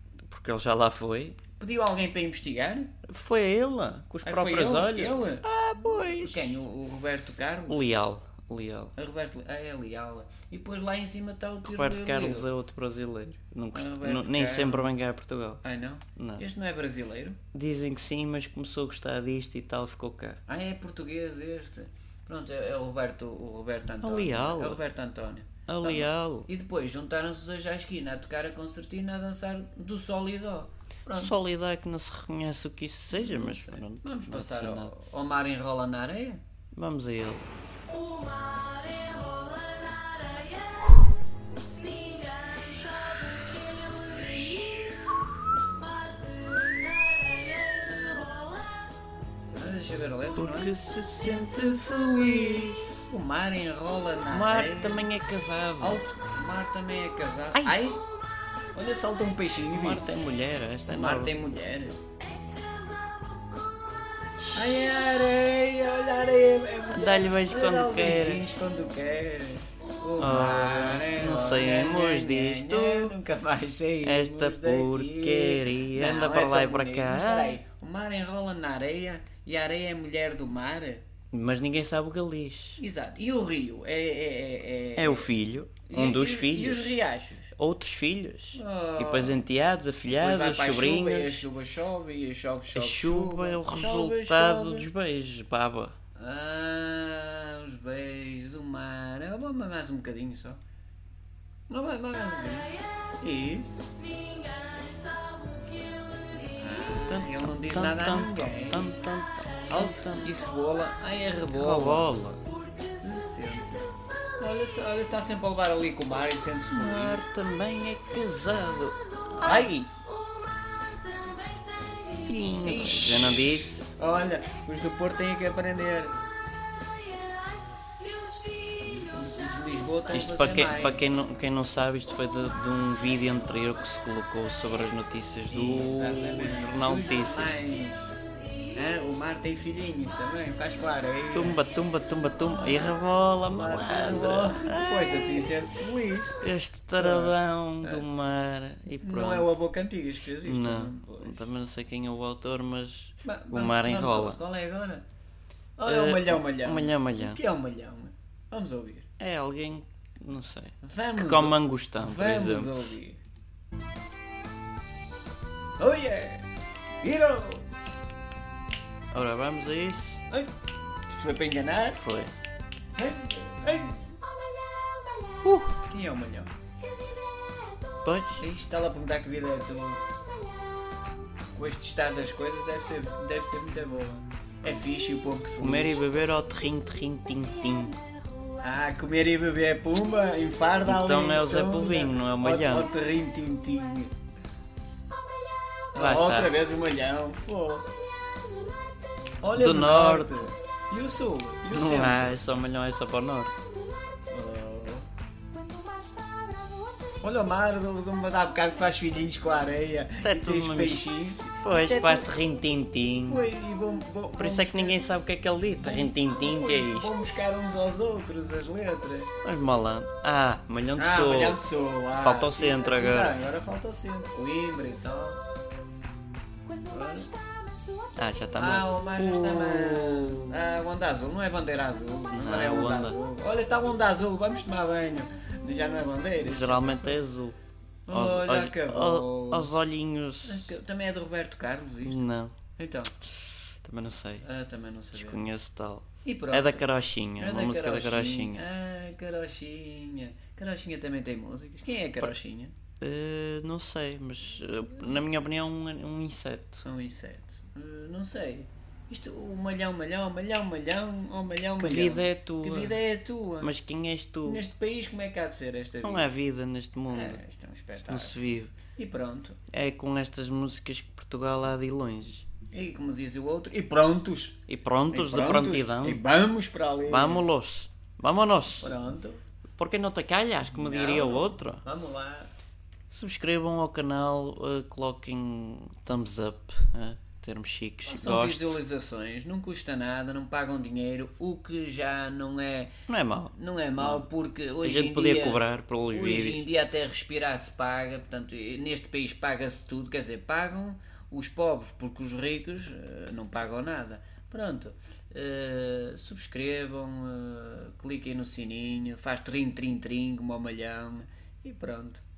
Porque ele já lá foi. Pediu alguém para investigar? Foi ela, com os Ah, foi próprios ele? olhos. Ele? Ah, pois. Quem? O, o Roberto Carlos? Leal, Leal. A Roberto, é a Eliala. E depois lá em cima está o Roberto Carlos tiro-liro-liro. é outro brasileiro. Não gost- Ah, Roberto não- nem Carlos. sempre vem cá a Portugal. Ai não? Não. Este não é brasileiro? Dizem que sim, mas começou a gostar disto e tal, ficou cá. Ah, é português este. Pronto, é é o Roberto, o Roberto António. Leal. É o Roberto António. A Leal. Tá E depois juntaram-se os dois à esquina a tocar a concertina a dançar do sol e dó. Pronto. Só lidar que não se reconhece o que isso seja, mas pronto. Vamos não passar sei ao, nada. ao mar enrola na areia? Vamos a ele. O mar enrola na areia, ninguém sabe o que ele diz. Bate na areia e rebola. Ah, deixa eu ver a letra, não Porque é? se sente feliz. O mar enrola na Mar areia. também é casado. Alto, o mar também é casado. Ai! Olha, salta um peixinho, Mar viste? tem mulher, esta é O mar nova. tem mulher. É casado com Ai, a areia, olha a areia. É mulher. Dá-lhe beijo Olha, quando dá-lhe quer. beijinhos quando quer. O Ah, mar é não enrola saímos na disto. areia, né, Nunca mais saímos Esta daqui. porcaria. Não, Anda para é lá e tão para bonito. cá. Mas espera aí, o mar enrola na areia e a areia é mulher do mar? Mas ninguém sabe o que ele diz. Exato. E o rio? É, é, é, É o filho, e- um dos e- filhos, E os riachos? outros filhos, Oh. e depois enteados, Depois vai afilhados, para a chuva e a sobrinhos. chuva chove e a chove A chove chuva é o Chove, resultado chove. dos beijos, baba. Ah, os beijos, o mar. Ah, Vamos mais um bocadinho só. Não vai, vai mais um bocadinho. Isso. ninguém sabe o que ele diz. Ah, Ele não diz nada a ninguém. Alto e cebola. Ai, é rebola. bola. Porque se sente feliz. Olha, se- olha, está sempre a levar ali com o mar e sente-se O bonito. mar também é casado. Ai! O mar também tem Filhinho. Ixi. Já não disse? Olha, os do Porto têm que aprender. areia e os filhos Os de já Lisboa têm Isto que para, quem, fazer para mais. quem, não, quem não sabe, isto foi de, de um vídeo anterior que se colocou sobre as notícias do Exatamente. Jornal Os Notícias. mais. Ah, o mar tem filhinhos também, faz com a areia. Tumba, tumba, tumba, tumba. E rebola, Malandro. malandro. Pois assim sente-se feliz. Este taradão do mar. E pronto. Não é o Avô Cantigas que né? fez isto. Não, Pois. também não sei quem é o autor, mas Ba- o ba- mar vamos enrola. ouvir. Qual é agora? Oh, é o Eh, malhão, malhão. o malhão, malhão. O que é o malhão? Vamos ouvir. É alguém, não sei, Vamos que come ou- angostão, por Vamos exemplo. ouvir. Oh yeah! Virou! Ora, vamos a isso? Ai, Foi para enganar? Foi. Ai, ai. Uh, Quem é o malhão? pois, Aí está lá a perguntar que vida é tu. Com este estado das coisas deve ser, deve ser muito boa. É fixe e o povo que se comer e lixe. é beber ao terrinho, terrinho, tim, tim. Ah, comer e beber pumba, enfarda Então ali, né? é o Zé pumba. Povinho, não é o Ó- Malhão. ó terrinho, tintinho. Lá Ah, está. Outra vez o malhão. Pô. Olha Do do norte. norte. E o sul? E o Não centro? há, é só malhão, é só para o norte. Oh. Olha o mar do, do mandar bocado que faz filhinhos com a areia. é e tudo tem os uma peixinhos. Pois, Isto é faz tudo- terrintintim. Ui, e vão- vão- Por isso é que ninguém sabe o que é que ele diz. Terrintintim, que é Ui, isto? Vão buscar uns aos outros as letras. Mas malandro. Ah, malhão de Ah, Malhão de sul. Sul. Ah, Falta o sim, centro sim, agora. tá, agora falta o centro. Coimbra e tal. Ah, já está Ah, mal. o mar já está mais. Ah, o onda azul. Não é bandeira azul. Não, Hum. Não, é é o onda onda. azul. Olha, está o onda azul. Vamos tomar banho. Já não é bandeira. Geralmente é azul. Aos- Olha, aos- acabou. ao- Aos olhinhos. Também é de Roberto Carlos isto. Não, Então, também não sei. ah, também não sabia. Desconheço tal. E pronto. É da Carochinha, É uma música da Carochinha. Ah, Carochinha. Carochinha também tem músicas. Quem é a Carochinha? é. Eh, não sei, mas eh, na minha opinião é um, um inseto. Um inseto. Ah, não sei. Isto, o malhão, malhão, malhão, malhão, oh, malhão, Que malhão. vida é tua? Que vida é a tua? Mas quem és tu? Neste país, como é que há de ser esta vida? Não há vida neste mundo. É, isto é um Não espetáculo. se vive. E pronto. É com estas músicas que Portugal há de ir longe. E como diz o outro, e prontos. E prontos, E de prontidão. E vamos para ali. Vámonos. Vámonos. Pronto. Porque não te calhas, como diria o Não. outro. Vamos lá. Subscrevam ao canal, eh, coloquem thumbs up, eh, termos chiques. São Gosto. visualizações, não custa nada, não pagam dinheiro, o que já não é, Não é mau. não é mau, porque A hoje gente em podia dia, cobrar pelo Hoje em vídeo. dia até respirar se paga, portanto, e- neste país paga-se tudo, quer dizer, pagam os pobres, porque os ricos eh, não pagam nada. Pronto, eh, subscrevam, eh, cliquem no sininho, faz trim, trim, trim, como ao malhão, e pronto.